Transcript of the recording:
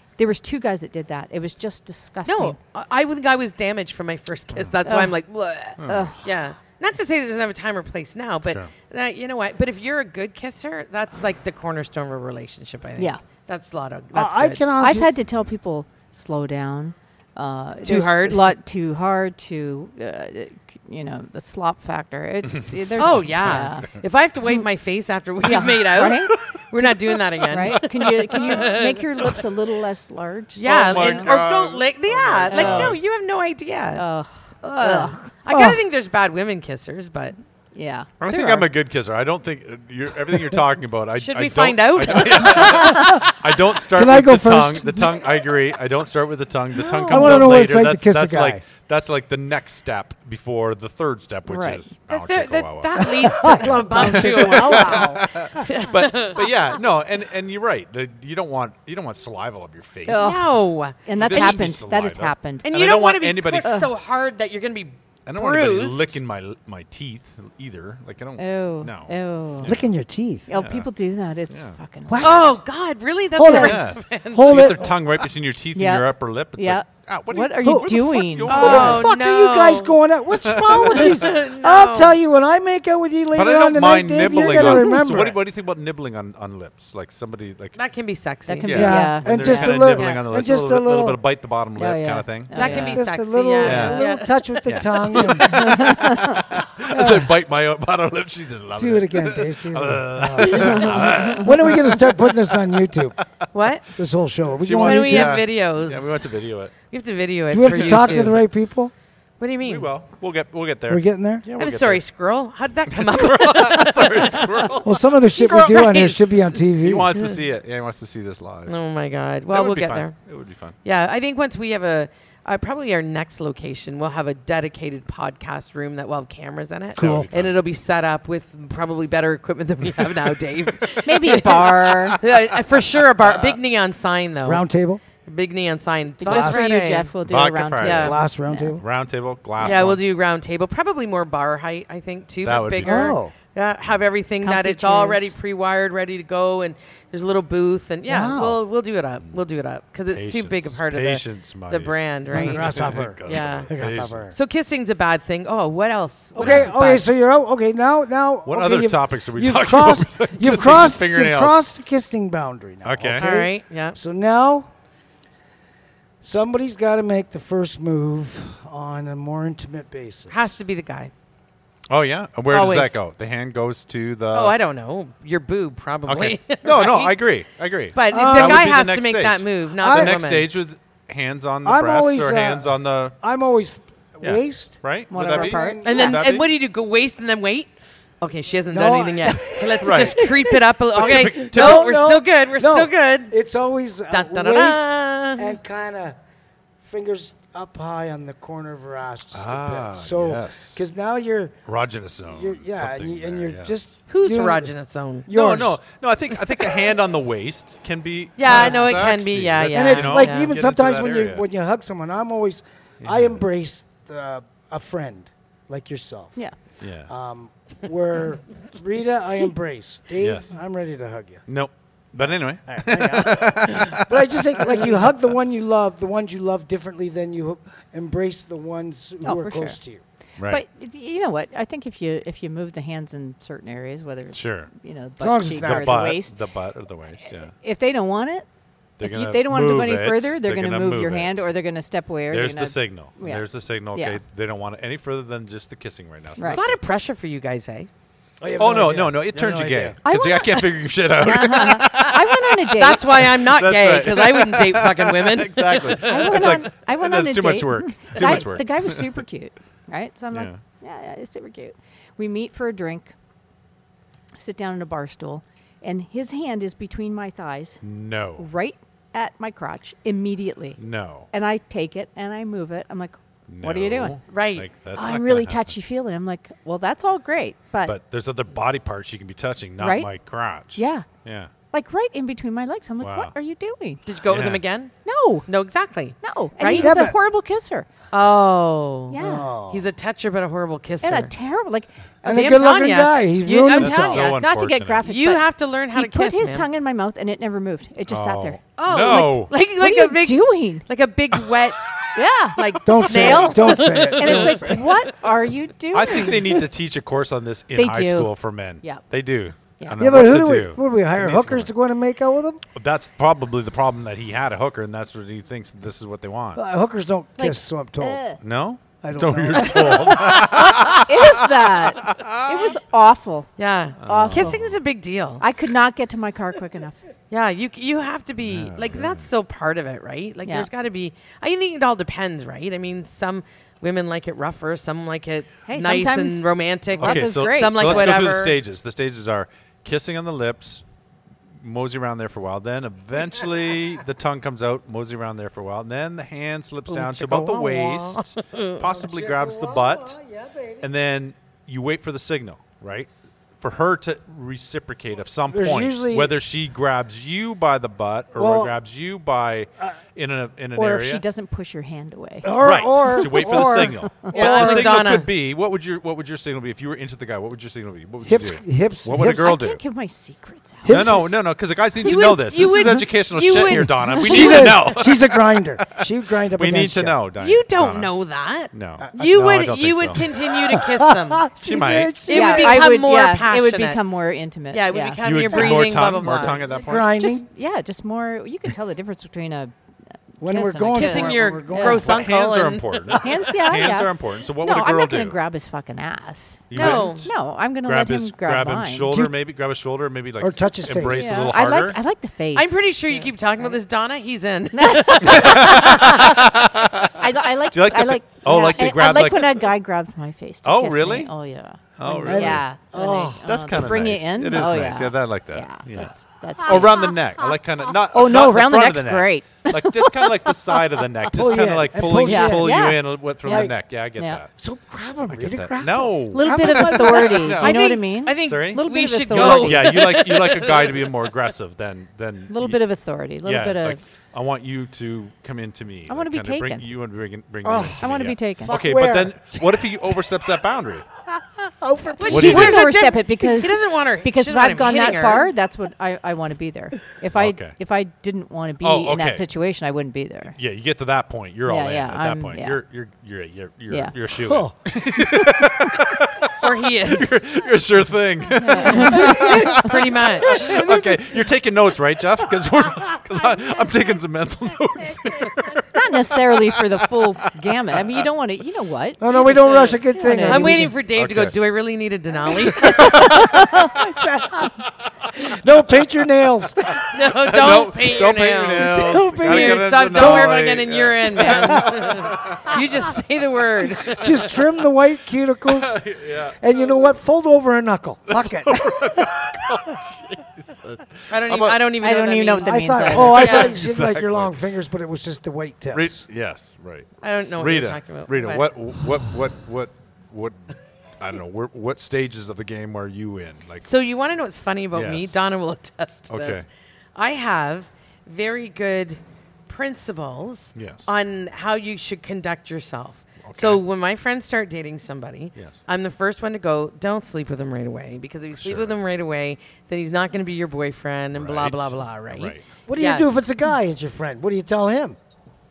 There was two guys that did that. It was just disgusting. No, I, I think I was damaged from my first kiss. That's Oh. why I'm like, "Bleh." Ugh. yeah. Not to say that doesn't have a time or place now, but Sure. uh, you know what? But if you're a good kisser, that's like the cornerstone of a relationship. I think. Yeah. that's a lot of. Uh, That's I good. can honestly. I've had to tell people slow down. Uh, there's hard? a lot too hard. Too, uh, you know, the slop factor. It's there's, Oh yeah. If I have to wipe my face after we've Yeah, made out, right? we're not doing that again. right? Can you can you make your lips a little less large? so- Yeah, Oh my and, or God. Oh don't lick. Yeah, like God. no, you have no idea. Ugh. Ugh. Ugh. I kind Ugh. of think there's bad women kissers, but Yeah. I There think are. I'm a good kisser. I don't think uh, you're, everything you're talking about. I, Should I we don't- find out? I don't, I don't start Can with I go the tongue. first? The tongue. I agree. I don't start with the tongue. The tongue No. I comes wanna out know what later. it's like to that's kiss a that's guy. like that's like the next step before the third step, which Right. is that, I'll that, check a that- wow, wow. that leads to the bump too. but but yeah, no, and and you're right. The- You don't want you don't want saliva up your face. Ugh. No. And that's Oh. This should be happened. That has saliva. happened. And, And you I don't, don't want to want be anybody- pushed so hard that you're going to be I don't want anybody bruised. licking my my teeth either. Like I don't. oh. No. Oh. licking your teeth. Oh, people do that. It's Yeah. fucking. What? Oh God, really? That's Hold never it. Yeah. happened. You Hold get it. their tongue right between your teeth Yeah. and your upper lip. It's Yeah. like, ah, what, What are are you, you where the fuck doing? you Oh, Where going? the fuck are you guys no. going at? What's wrong with these? I'll tell you when I make out with you later But I on don't tonight, mind Dave, nibbling you're gonna on. remember. So what do, it. what do you think about nibbling on, on lips? Like somebody like That can be sexy. That can yeah, be- Yeah. when And they're just a kinda little- nibbling on the and lips, a just little, a bit, little little- bit of bite the bottom Yeah, lip yeah. kind of thing. Yeah. That can be Just sexy. a little, yeah. a yeah. little touch with the tongue. and- As I bite my own bottom lip, she just loves do it. it again, Dave. do it Uh, again. when are we going to start putting this on YouTube? What? This whole show? Are we She going When wants on we YouTube? have videos. Yeah, we want to video it. We have to video it Do we have for to talk to YouTube. the right people? What do you mean? We will. We'll get. We'll get there. We're getting there. yeah, we'll I'm get sorry, There. squirrel. How did that come up? sorry, squirrel. Well, some of the shit we do on here Christ. should be on TV. He wants to see it. Yeah, he wants to see this live. oh my God. That Well, would we'll be get fun. there. It would be fun. Yeah, I think once we have a uh, probably our next location, we'll have a dedicated podcast room that will have cameras in it. Cool. And it'll be set up with probably better equipment than we have now, Dave. Maybe a bar. Yeah, uh, for sure, a bar, big neon sign though. round table, Big neon sign. Just for you, Friday. Jeff, we'll do Vodka a round Friday. table. Yeah. glass round Yeah. table. Round table, glass. Yeah, we'll one. do round table. Probably more bar height, I think, too. That but would be bigger. cool. Oh. Yeah, have everything that Comfy it's already chairs. pre-wired, ready to go, and there's a little booth, and yeah, Wow. we'll we'll do it up. We'll do it up because it's too big a Patience. part of Patience, the, Marty. the brand, right? Grasshopper. Yeah. Grasshopper. so kissing's a bad thing. Oh, what else? What Okay, else is okay, bad? so you're out. Okay, now, now. What okay, other you've- topics are we you've talking crossed, about besides You've kissing crossed, you've fingernails? crossed the kissing boundary now. Okay. all right, yeah. So now, somebody's got to make the first move on a more intimate basis. Has to be the guy. Oh yeah. And Where does Always. that go? The hand goes to the. oh, I don't know. Your boob, probably. Uh, Okay. No, no, Right? I agree. I agree. But Uh, the That guy would be the has to next make that stage. move, The not the, the next woman. stage was hands on the I'm breasts always, or uh, hands on the I'm always yeah. waist. Right. One Would that of our be? part. And Would then, that and be? what do you do? Go waste and then wait? Okay, she hasn't No, done I- anything yet. Let's Right. just creep it up a little. Okay, Typic- no, typic- we're still good. We're no. still good. It's always uh, Dun, dun, dun, waist dun. and kind of fingers up high on the corner of her ass just a Ah, bit. So, yes. because now you're, Erogenous zone. you're yeah, and, something you, and there, you're yes. just Who's doing- erogenous zone? No, Yours. no, no. I think I think a hand on the waist can be. Yeah, kinda I know it can be, sexy. yeah, That's- yeah. And it's you know? like Yeah. even Get into sometimes that when area. you when you hug someone, I'm always I embrace uh, a friend like yourself. Yeah. Yeah. Um, where Rita, I embrace. Dave, Yes. I'm ready to hug you. nope. But anyway, All right, hang on. but I just think like you hug the one you love, the ones you love differently than you embrace the ones who Oh, are for sure. close to you. right. But y- you know what? I think if you if you move the hands in certain areas, whether it's Sure. you know, long butt as it's cheek not- or the the butt, waist, the butt or the waist. Yeah. if they don't want it, They're if you, gonna they don't want to go move any it, further, they're, they're going to gonna move, move your it. hand or they're going to step away. Or There's they're gonna, the signal. yeah. There's the signal. Okay, Yeah. they don't want it any further than just the kissing right now. So Right. It's a lot of pressure for you guys, eh? Oh no, no, no! It turns you gay I because I wanna- can't figure your shit out. I went on a date. That's why I'm not That's gay right. because I wouldn't date fucking women. exactly. I went It's on. like I went that's on a too date. much work. Too The guy- much work. The guy was super cute, right? So I'm like, Yeah. yeah, yeah, he's super cute. We meet for a drink. Sit down in a bar stool, and his hand is between my thighs, Hmm. No, right at my crotch, immediately. no. And I take it and I move it. I'm like, what are you no. doing? Right. Like, that's not I'm gonna really happen. touchy feely. I'm like, well, that's all great, but, But there's other body parts you can be touching, not Right? my crotch. yeah, Yeah. like right in between my legs. I'm like, Wow. what are you doing? Did you go with Yeah. him again? No, No, exactly. no. And Right? he was Yeah, a but- horrible kisser. Oh. Yeah. He's a toucher, but a horrible kisser. And a terrible, like, And See, a I'm good looking telling ya. guy. He's You- I'm ruined That's telling so ya. un- not to get unfortunate. graphic. You but have to learn how he to kiss, put his man. tongue in my mouth and it never moved. It just sat there. Oh, no. like like, What like are a you big doing? like a big wet Yeah. Like, like Don't say snail. it. Don't say it. and it's like, what are you doing? I think they need to teach a course on this in They high do. school for men. Yeah. They do. Yeah. On yeah, but what who to do we, do. what do we hire? It needs Hookers going. to go in and make out with them? That's probably the problem that he had a hooker, and that's what he thinks this is what they want. Uh, hookers don't kiss, Like, so I'm told. uh, no? I don't So know. you're told. is that? It was awful. Yeah. Awful. Kissing is a big deal. I could not get to my car quick enough. Yeah, you c- you have to be like that's so part of it, right? Like Yeah. there's got to be. I think it all depends, right? I mean, some women like it rougher, some like it Hey, nice and sometimes romantic. love okay, is so, great. so Some like let's go through the whatever. stages. The stages are kissing on the lips, mosey around there for a while. Then eventually the tongue comes out, mosey around there for a while. And then the hand slips down to about the waist, possibly grabs the butt, and then you wait for the signal, right? For her to reciprocate at some There's point, usually- whether she grabs you by the butt or Well, grabs you by in a in an Or area, Oh, if she doesn't push your hand away. Or, right? or, so wait for the or signal. Yeah, Well, I'm the with signal Donna. could be what would your what would your signal be if you were into the guy? What would your signal be? What would Hips, you do? hips. What would a hips- girl I can't do. give my secrets out. No, no, no, no, because the guys need to would- know this. you This is would- educational you shit would- here, Donna. We She need to would- know. She's a grinder. She'd grind up We need against to ya. know, Donna. You don't Donna. know that. No. You No, I would don't you would think so. continue to kiss them. She might. It yeah, would I become would, more yeah, It would passionate. become more intimate. Yeah, it would yeah. become you your would more breathing. tongue, blah blah more blah. tongue at that point. grinding. Just yeah, just more. You can tell the difference between a when kiss we're and a going kiss. for it, Kissing when your we're going gross But uncle. hands are and- important. hands. Yeah, Hands yeah. are important. So what no, would a I'm girl not do? gonna grab his fucking ass. You No. wouldn't? No, I'm gonna Grab let his him grab, grab his mine. shoulder, maybe grab his shoulder, maybe like Or touch his face. embrace a Yeah. little I harder. like I like the face. I'm pretty sure you keep talking about this, Donna. He's in. I, I like Do you like the? I fa- like. oh, yeah, like to and grab I like, like. when a guy grabs my face. To Oh, kiss me. really? Oh yeah. oh, When- really? Yeah. when Oh. they, That's uh, kind of bring nice. it in. It is oh, nice. Yeah, Yeah. that I like that. Yeah, Yeah. That's that's. Oh, good. around the neck. I like kind of not. Oh, no, not around the front of neck's great. Like just kind of like the side of the neck, just Pull you kind of in. like It pulling pulls you in. pull Yeah. you in a- what- from Yeah. the neck. Yeah, I get Yeah. that. So grab him. I get Rita, that. grab No. little bit of authority. No. Do I you know what I mean? I think Sorry? Oh, Little we bit of should go. authority. Yeah, you like you like a guy to be more aggressive than than A little bit of authority. A little yeah, bit of. like, I want you to come into me. I wanna like, be kinda Bring, taken. you want to bring bring Oh, them into I me, wanna yeah. be taken. Fuck Okay, but where? then what if he oversteps that boundary? Over. But What do she you do? wouldn't There's a overstep diff- it because he doesn't want her- Because she doesn't if want I've him gone that hitting her. far, that's what I, I want to be there. If I Okay. if I didn't want to be Oh, in okay. that situation, I wouldn't be there. Yeah, you get to that point, you're Yeah, all in. yeah, at I'm- that point, yeah. you're you're you're you're you're, Yeah. you're a shoe. Oh. or he is You're a sure thing. pretty much. okay, you're taking notes, right, Jeff? Because we're because I'm taking some mental notes. Not necessarily for the full gamut. I mean, you don't want to. You know what? No, no, we don't rush a good thing. no, Andy. I'm we waiting for Dave to go. Okay. Do I really need a Denali? No, paint your nails. no, don't Nope, paint don't your paint your nails. nails. Don't paint Gotta Here, your- get stop, into don't worry about knowledge. getting in. You're in, man. you just say the word. Just trim the white cuticles. Yeah. And you know what? Fold over a knuckle. Fuck it. I don't. How Even, about- I don't even. I know don't that even know means. what that I means thought, either. oh, I Yeah. thought you did like Exactly. your long fingers, but it was just the white tips. Re- yes, right. I don't know what Rita, you're talking about. Rita, but- what what what what what? I don't know. Where, what stages of the game are you in? Like, So you want to know what's funny about me? Yes. Donna will attest to Okay. this. I have very good principles Yes. on how you should conduct yourself. So when my friends start dating somebody, Yes. I'm the first one to go, don't sleep with him right away because if you sleep with Sure. him right away, then he's not going to be your boyfriend and Right. blah blah blah, right? Right. What do you do if Yes. it's a guy? It's your friend. What do you tell him?